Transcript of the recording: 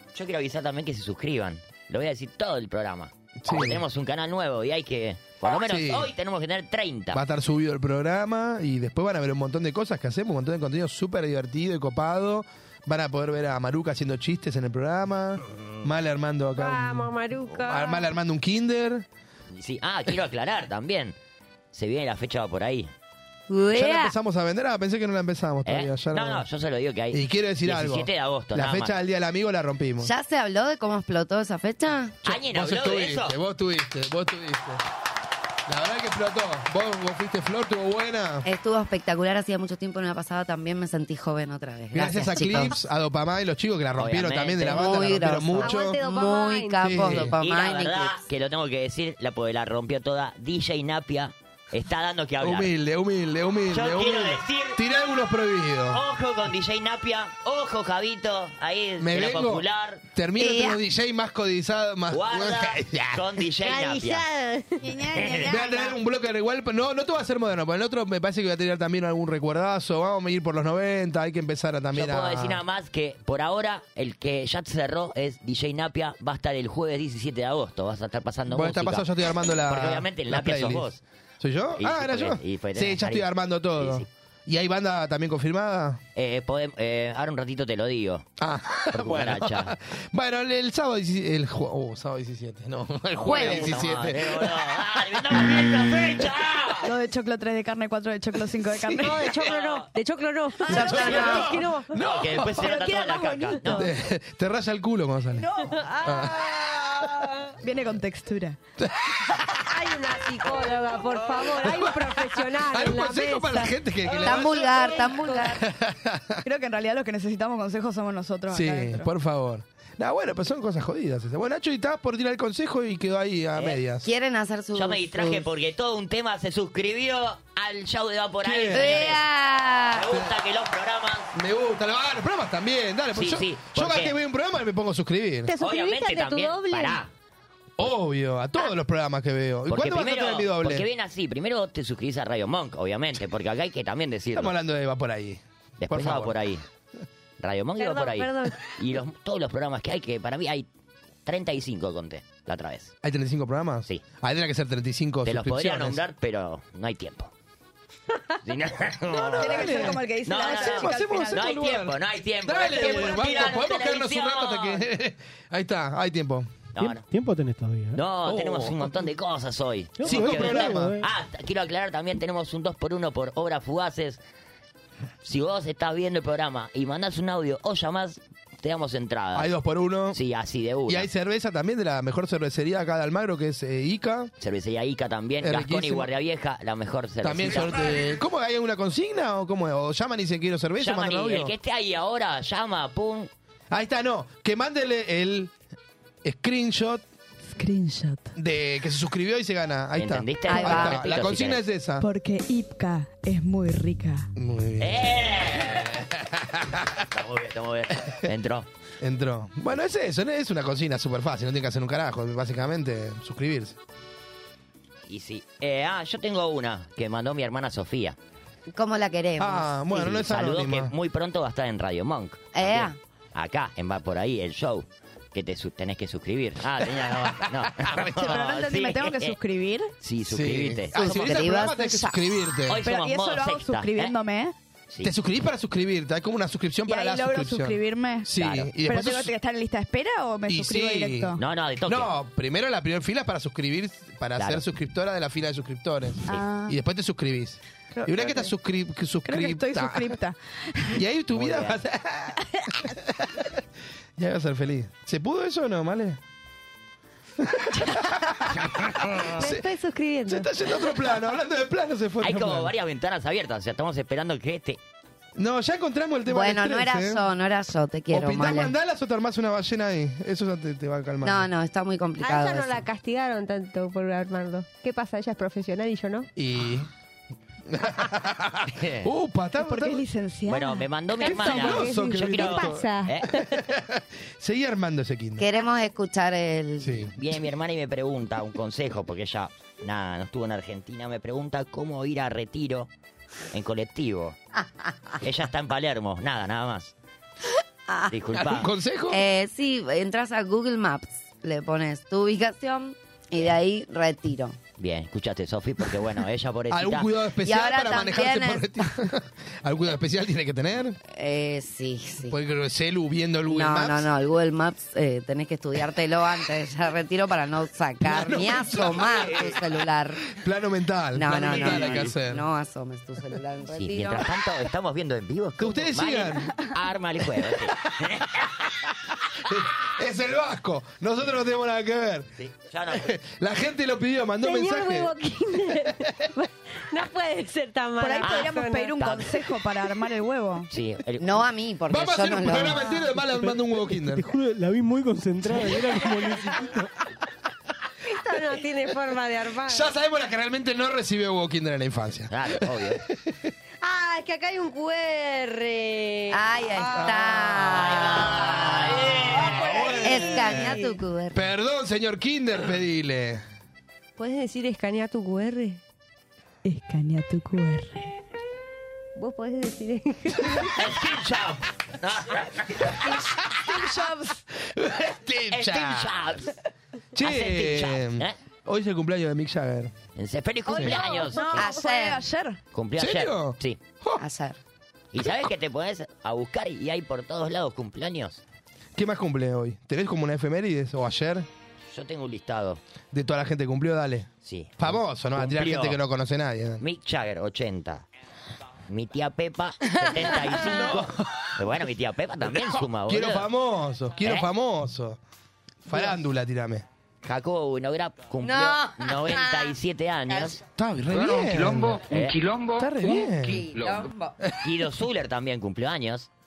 Yo quiero avisar también que se suscriban. Lo voy a decir todo el programa. Porque tenemos un canal nuevo y hay que. Por lo menos Ah, Sí. hoy tenemos que tener 30. Va a estar subido el programa y después van a ver un montón de cosas que hacemos, un montón de contenido súper divertido y copado. Van a poder ver a Maruca haciendo chistes en el programa. Mal armando acá. un- Vamos, Maruca. mal armando un kinder. Sí. Ah, quiero aclarar también. Se viene la fecha por ahí. ¿Ya la empezamos a vender? Ah, pensé que no la empezamos ¿Eh? todavía. ya No, no, yo se lo digo que hay. Y quiero decir algo. 17 de agosto, La nada fecha más. del Día del Amigo la rompimos. ¿Ya se habló de cómo explotó esa fecha? ¿Alguien Vos habló de estuviste, eso? vos estuviste, vos estuviste. La verdad que explotó. Vos, vos fuiste flor, estuvo buena. Estuvo espectacular, hacía mucho tiempo no la pasaba también, me sentí joven otra vez. Gracias, Gracias, a chicos. Clips, a Dopamine, los chicos que la rompieron Obviamente. también de la banda, la rompieron mucho. Muy capos, Sí. Dopamine Y la y verdad Clips. que lo tengo que decir, la, pues, la rompió toda DJ Napia. Está dando que hablar. Humilde, humilde, humilde, Yo humilde. quiero decir- Tirá algunos prohibidos. Ojo con DJ Napia, ojo Javito, ahí Me de lo vengo, Ah, popular. termino Eh, como DJ más codizado, más... Guarda con DJ Napia. Voy a traer un bloque igual, pero no, no te va a ser moderno, pero el otro me parece que voy a tirar también algún recuerdazo, vamos a ir por los 90, hay que empezar a Yo también a... puedo decir nada más que por ahora el que ya cerró es DJ Napia, va a estar el jueves 17 de agosto, vas a estar pasando Bueno, música. está pasado, yo estoy armando la. Porque obviamente el la Napia sos playlist. vos. ¿Soy yo? Y ah, sí, era yo. porque- y fue- sí, ya estoy María. armando todo. Sí, ¿Y hay banda también confirmada? Eh, podem- eh, ahora un ratito te lo digo. Ah, Por bueno. cucaracha. Bueno, el, el sábado 17. El, ju- oh, sábado 17. No, el jueves Jueves. 17. Ah, Dos de choclo, tres de carne, cuatro de choclo, cinco de carne. No, de choclo no. De choclo no. Ya está, no. no. que no. No. Que después se Pero nota queda toda la más caca. bonito. Te, te raya el culo cuando sale. No. Ah. Viene con textura. Hay una psicóloga, por favor. Hay un profesional. Hay en un la consejo mesa. para la gente que, que le Tan vaya- vulgar, tan vulgar. Creo que en realidad los que necesitamos consejos somos nosotros. Sí, acá adentro. por favor. No, bueno, pues son cosas jodidas. esas. Bueno, Nacho, y estabas por tirar el consejo y quedó ahí Eh, a medias. Quieren hacer su. Yo me distraje sus- porque todo un tema se suscribió al show de Va por ahí. ¿Quién? señores. ¡Ea! Me gusta que los programas. Me gusta. lo- Ah, los programas también. Dale, pues Sí, yo, sí, yo ¿por cada qué? que veo un programa me pongo a suscribir. ¿Te suscribiste Obviamente al de tu también. doble? Pará. Obvio, a todos los programas que veo. ¿Y Porque cuándo vas a primero, tener mi doble? Porque viene así. Primero vos te suscribís a Radio Monk, obviamente, porque acá hay que también decirlo. Estamos hablando de Va por ahí. Después por va favor. por ahí. Radio Monk iba Perdón, por ahí. perdón. Y los, todos los programas que hay, que para mí hay 35 conté la otra vez. ¿Hay 35 programas? Sí. Ahí tendrá que ser 35 Te los podría suscripciones. nombrar, pero no hay tiempo. Si no, Tiene que ser como el que dice No, la no, chica no, al hacemos- final. no hay lugar. tiempo, no hay tiempo. Dale, el tiempo no banco, tira la podemos quedarnos un rato hasta televisión. que... Ahí está, hay tiempo. No, no. Tiempo tenés todavía. ¿eh? No, Oh. tenemos un montón de cosas hoy. Yo Cinco Quiero programas. ¿eh? aclarar- Ah, t- quiero aclarar también, tenemos un 2x1 por obras fugaces. Si vos estás viendo el programa y mandás un audio o llamás, te damos entrada. Hay dos por uno. Sí, así de una. Y hay cerveza también de la mejor cervecería acá de Almagro, que es eh, Ica. Cervecería Ica también, Es Gascón y riquísimo. Guardia Vieja, la mejor cerveza. También sorte. ¿Cómo hay alguna consigna o cómo es? ¿O llaman y dicen quiero cerveza? Llaman mandan y audio? el que esté ahí ahora, llama, pum. Ahí está, no. Que mándele el screenshot Screenshot. de que se suscribió y se gana. Ahí está. ¿Entendiste? Ahí va. está. La Repito, si consigna querés. es esa. Porque Ipka es muy rica. Muy bien. ¡Eh! Está muy bien, está muy bien. Entró. Entró. Bueno, es eso, es una consigna súper fácil, no tiene que hacer un carajo, básicamente suscribirse. Y sí. Eh, ah, yo tengo una que mandó mi hermana Sofía. ¿Cómo la queremos? Ah, bueno, no es Saludos que anónima. muy pronto va a estar en Radio Monk. Eh. Ea. También. Acá, en va por ahí, el show. Que te su- tenés que suscribir. Ah, tenía no. no. Che, Ah, pero no entendí, ¿me tengo que suscribir? Sí, Sí. suscribite. Ah, si venís al programa tenés que ya. suscribirte. Hoy Pero, somos ¿Y eso modo lo hago sexta, ¿eh? suscribiéndome? Sí. Te suscribís para suscribirte, hay como una suscripción ¿Y para ahí la logro suscripción. suscribirme? Sí, Claro. y ¿Pero después tengo sos- que estar en lista de espera o me Y suscribo sí. directo? No, no, de toque. No, primero la primera fila para suscribir, para Claro. ser suscriptora de la fila de suscriptores. Ah. Y después te suscribís. Creo- y una vez que estás suscri que Creo que estoy suscripta, suscripta. Y ahí tu Muy vida bien. va a ser... ya va a ser feliz. ¿Se pudo eso o no, Male? Me estoy suscribiendo. Se está yendo a otro plano, hablando de plano se fue. a Hay otro como plano. varias ventanas abiertas, o sea, estamos esperando que este... No, ya encontramos el tema Bueno, del no estrés, era ¿eh? yo, no era yo, te O quiero, pintás Male. mandalas o te armás una ballena ahí. Eso ya te, te va a calmar. No, no, está muy A complicado. ella no eso. la castigaron tanto por armarlo. ¿Qué pasa? Ella es profesional y yo no. Y. Ah. Upa, está, ¿Por está- qué es licenciada? Bueno, me mandó mi Qué hermana. sabroso que Yo vino quiero... todo. ¿Eh? Seguí armando ese kinder. Queremos escuchar el... Sí. Viene mi hermana y me pregunta un consejo, porque ella, nada, no estuvo en Argentina, me pregunta cómo ir a retiro en colectivo. Ella está en Palermo, nada, nada más. Disculpa. Eh, sí, entras a Google Maps, le pones tu ubicación y de ahí retiro. Bien, escúchate, Sofi, porque bueno, ella por ¿Algún cuidado especial Y ahora para manejarse también por retiro? ¿Algún cuidado especial tiene que tener? Eh, sí, sí. Puede que el celu viendo el Google no, Maps. no, no, el Google Maps eh, tenés que estudiártelo antes, ya retiro para no sacar Plano ni mental. asomar tu celular. Plano mental. No, plano no, no, mental hay no, que no, hacer. no asomes tu celular en Sí, retiro. mientras tanto, estamos viendo en vivo. Que ustedes sigan. Arma el juego. sí. Es el Vasco. Nosotros no tenemos nada que ver. ya no. La gente lo pidió, mandó Señor mensaje. Huevo Kinder. no puede ser tan mal. Por ahí Ah, podríamos pedir un Tam- consejo para armar el huevo. Sí, el- No a mí, porque Vamos a yo hacer no un lo... programa entero de malas mando un huevo Te Kinder. juro, la vi muy concentrada y era como Luisito. Esto no tiene forma de armar. Ya sabemos la que realmente no recibió huevo Kinder en la infancia. Claro, obvio. Ah, es que acá hay un QR. Ay, ahí Ah, está. Escanea tu QR. Perdón, señor Kinder, pedile. ¿Puedes decir escanea tu QR? Escanea tu QR. Vos podés decir. Steve Jobs. No, Steve Steve Jobs. Jobs. Hace Steve Jobs, Che, ¿eh? hoy es el cumpleaños de Mick Jagger. Dice, Feliz Hoy no, cumpleaños. No, Sí. fue Ayer. ayer. Cumplió ¿En ayer. serio? Sí. Hacer. Y sabes que te pones a buscar y hay por todos lados cumpleaños. ¿Qué más cumple hoy? ¿Tenés como una efemérides o ayer? Yo tengo un listado. De toda la gente que cumplió, dale. Sí. Famoso, ¿no? Va a tirar Cumplió. gente que no conoce a nadie. ¿eh? Mick Jagger, 80. Mi tía Pepa, 75. Pero Bueno, mi tía Pepa también suma, boludo. Quiero famosos, quiero ¿Eh? famosos. Farándula, tirame. Jacobo Winograd cumplió No. 97 años. Está re bien. Un quilombo, un Eh. quilombo. Está re bien. Quilombo. Guido Zuller también cumplió años.